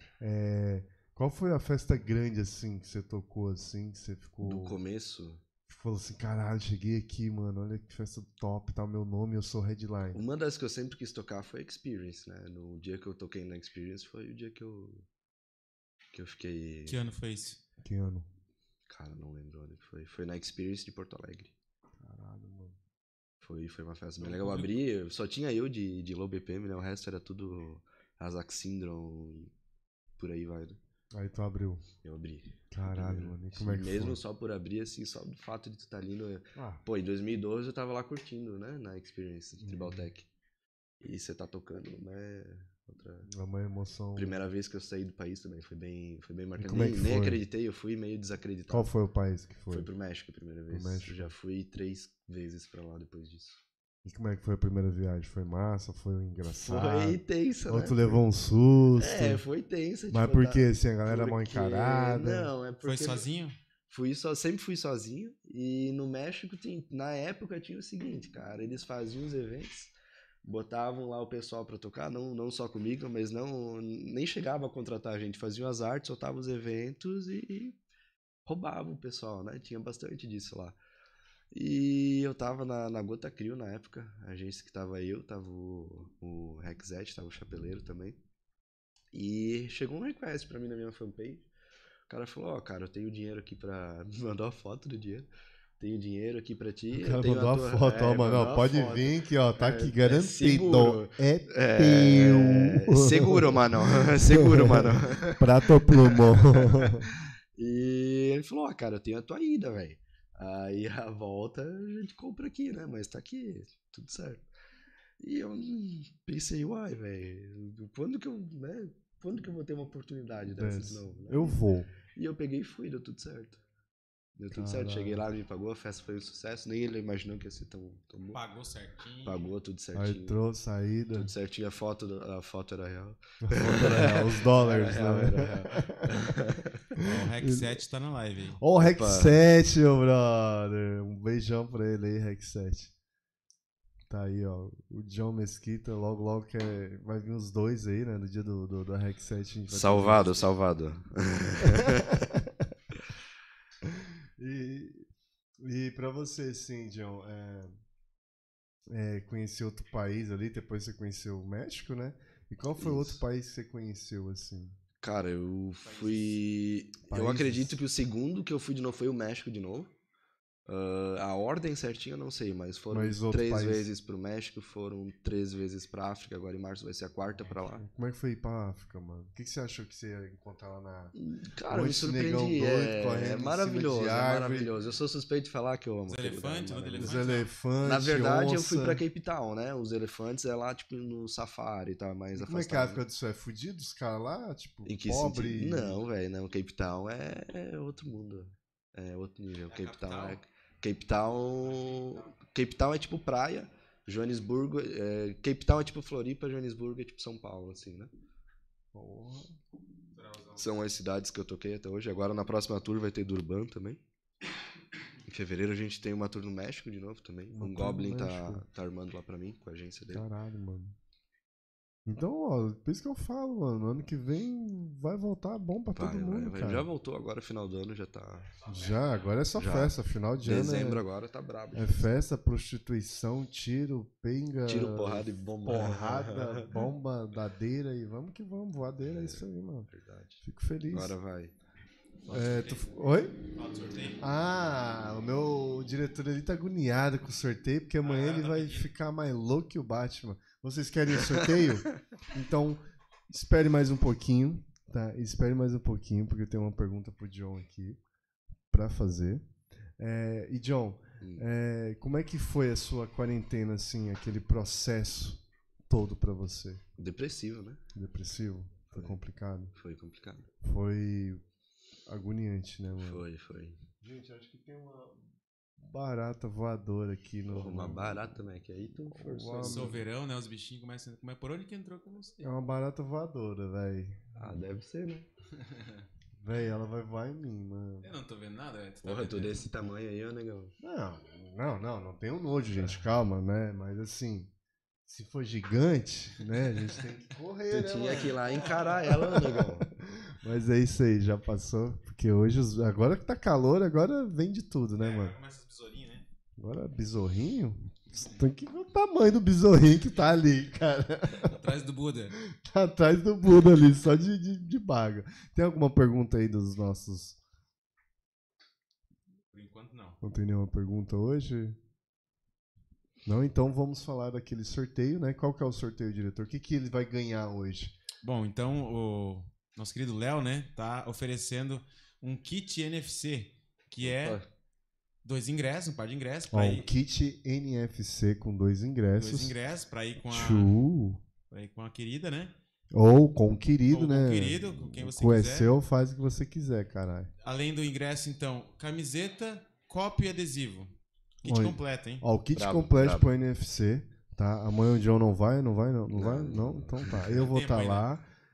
é, qual foi a festa grande, assim, que você tocou, assim, que você ficou... Do começo, Falou assim, caralho, cheguei aqui, mano, olha que festa top, tá o meu nome, eu sou headline. uma das que eu sempre quis tocar foi Experience, né? No dia que eu toquei na Experience foi o dia que eu. que eu fiquei. Que ano foi isso? Que ano? Cara, não lembro onde foi. Foi na Experience de Porto Alegre. Caralho, mano. Foi, foi uma festa bem legal. Eu abri, só tinha eu de, de low BPM, né? O resto era tudo Azak Syndrome e por aí vai, né? Aí tu abriu. Eu abri. Caralho, mano, e como é que Mesmo foi? só por abrir, assim, só do fato de tu estar ali no. Ah, Pô, em 2012 eu tava lá curtindo, né? Na Experience Uhum. Tribal Tech. E você tá tocando, né? Outra. é uma emoção... Primeira vez que eu saí do país também, foi bem, foi bem marcante. como é Nem, nem acreditei, eu fui meio desacreditado. Qual foi o país que foi? Foi pro México a primeira vez. México. Eu já fui três vezes pra lá depois disso. E como é que foi a primeira viagem? Foi massa? Foi engraçado? Foi tensa, Ou né? tu levou um susto? É, foi tensa. Mas tipo, por quê? Assim, a galera mal porque- encarada? Não, é porque... Foi sozinho? Fui só, sempre fui sozinho. E no México, tem, na época, tinha o seguinte, cara. Eles faziam os eventos, botavam lá o pessoal pra tocar, não, não só comigo, mas não nem chegava a contratar a gente. Faziam as artes, soltavam os eventos e roubavam o pessoal, né? Tinha bastante disso lá. E eu tava na, na Gota Crio na época, a agência que tava eu, tava o, o Rexet, tava o Chapeleiro também. E chegou um request pra mim na minha fanpage. O cara falou, ó, cara, eu tenho dinheiro aqui pra... Me mandou a foto do dinheiro. Tenho dinheiro aqui pra ti. O cara mandou a tua- foto, ó, É, mano. mandou ó, Pode foto. vir que, ó, tá É, aqui é garantido. seguro. É, É, teu. seguro, mano. seguro, mano. Prato plumo. E ele falou, ó, cara, eu tenho a tua ida, velho. Aí a volta a gente compra aqui, né? Mas tá aqui, tudo certo. E eu pensei, uai, velho, quando que eu, né? Quando que eu vou ter uma oportunidade dessa de novo? né? Eu vou. E eu peguei e fui, deu tudo certo. Deu tudo certo. Caralho. Cheguei lá, ele me pagou, a festa foi um sucesso. Nem ele imaginou que ia ser tão, tão bom. Pagou certinho. Pagou tudo Aí certinho. trouxe saída. Tudo certinho, a foto, a foto era real. É, os dólares, Era real, né? era real. O Rec 7 tá na live aí. Ó, o Rex 7, meu brother. Um beijão pra ele aí, Rex 7. Tá aí, ó. O John Mesquita, logo, logo que é- vai vir os dois aí, né? No dia do, do, do Rex 7. A gente vai Salvado, salvado. E, e pra você, sim, John, é, é, conhecer outro país ali, depois você conheceu o México, né? E qual foi o outro país que você conheceu, assim? Cara, eu fui. Eu Países. acredito que o segundo que eu fui de novo foi o México de novo. Ah, a ordem certinha eu não sei, mas foram Mas três país. vezes pro México, foram três vezes pra África, agora em março vai ser a quarta pra lá. Como é que foi ir pra África, mano? O que, que você achou que você ia encontrar lá na. Cara, Um me negão surpreendi. doido É, é maravilhoso, é maravilhoso. Eu sou suspeito de falar que eu amo. Os aquele lugar, elefantes, é os Elefantes, elefantes. Na verdade, eu fui onça. pra Cape Town, né? Os elefantes é lá, tipo, no safari, tá? Mais E Como é que é a afastado. África do Sul? É fudido os caras lá? Tipo, Em que pobre? sentido? Não, velho, não. Cape Town é, é outro mundo. É outro nível. É Cape Town é. Cape Town. Cape Town é tipo praia. Joanesburgo. É... Cape Town é tipo Floripa, Joanesburgo é tipo São Paulo, assim, né? Porra. São as cidades que eu toquei até hoje. Agora na próxima tour vai ter Durban também. Em fevereiro a gente tem uma tour no México de novo também. Uma um Goblin tá, tá armando lá pra mim, com a agência dele. Caralho, mano. Então, ó, por isso que eu falo, mano. Ano que vem vai voltar bom pra Vai, todo vai, mundo, vai. cara. Já voltou agora, final do ano, já tá. Já, agora é só Já. festa. Final de ano Dezembro é, agora tá brabo. é festa, prostituição, tiro, pinga. Tiro, porrada e bomba. Porrada, bomba, dadeira e vamos que vamos. Voadeira é isso aí, mano. Verdade. Fico feliz. Agora vai. É, tu- Oi? Ah, o meu diretor ali tá agoniado com o sorteio, porque amanhã Ah, ele vai ficar mais louco que o Batman. Vocês querem o sorteio? então, espere mais um pouquinho, tá? Espere mais um pouquinho, porque eu tenho uma pergunta pro John aqui pra fazer. É, e John, Hum. é, como é que foi a sua quarentena, assim, aquele processo todo pra você? Depressivo, né? Depressivo? Foi Foi. complicado? Foi complicado. Foi agoniante, né, mano? Foi, foi. Gente, acho que tem uma barata voadora aqui no. Porra, uma barata, né? Que aí tu forçou. Começou o verão, né? Os bichinhos começam. Mas por onde que entrou que eu não sei. É uma barata voadora, véi. Ah, deve ser, né? Véi, ela vai voar em mim, mano. Eu não tô vendo nada, velho. Tu tá Porra, tu né? desse tamanho aí, ó, negão. Não, não, não, não tem um nojo, gente. Calma, né? Mas assim, se for gigante, né? A gente tem que correr, Tu né, tinha mano? que ir lá encarar ela, negão. Mas é isso aí, já passou. Porque hoje, os- agora que tá calor, agora vem de tudo, né, É, mano? Começa as besourinhas, né? Agora, besorrinho? Tem que ver o tamanho do besorrinho que tá ali, cara. Atrás do Buda. Tá atrás do Buda ali, só de, de, de baga. Tem alguma pergunta aí dos nossos. Por enquanto, não. Não tem nenhuma pergunta hoje? Não, então vamos falar daquele sorteio, né? Qual que é o sorteio, diretor? O que, que ele vai ganhar hoje? Bom, então o nosso querido Léo, né, tá oferecendo um kit NFC, que é dois ingressos, um par de ingressos Ó, pra um ir. kit NFC com dois ingressos. Dois ingressos pra ir com a, Tchu. pra ir com a querida, né? Ou com o querido, Ou com né? o querido, com quem você Com é quiser. seu, faz o que você quiser, caralho. Além do ingresso, então, camiseta, copo e adesivo. Kit Oi. completo, hein? Ó, o kit Brabo, completo brabo. pro NFC, tá? Amanhã o John não vai, não vai, não, não, Não, vai? não. Então tá. Eu vou estar ainda. lá.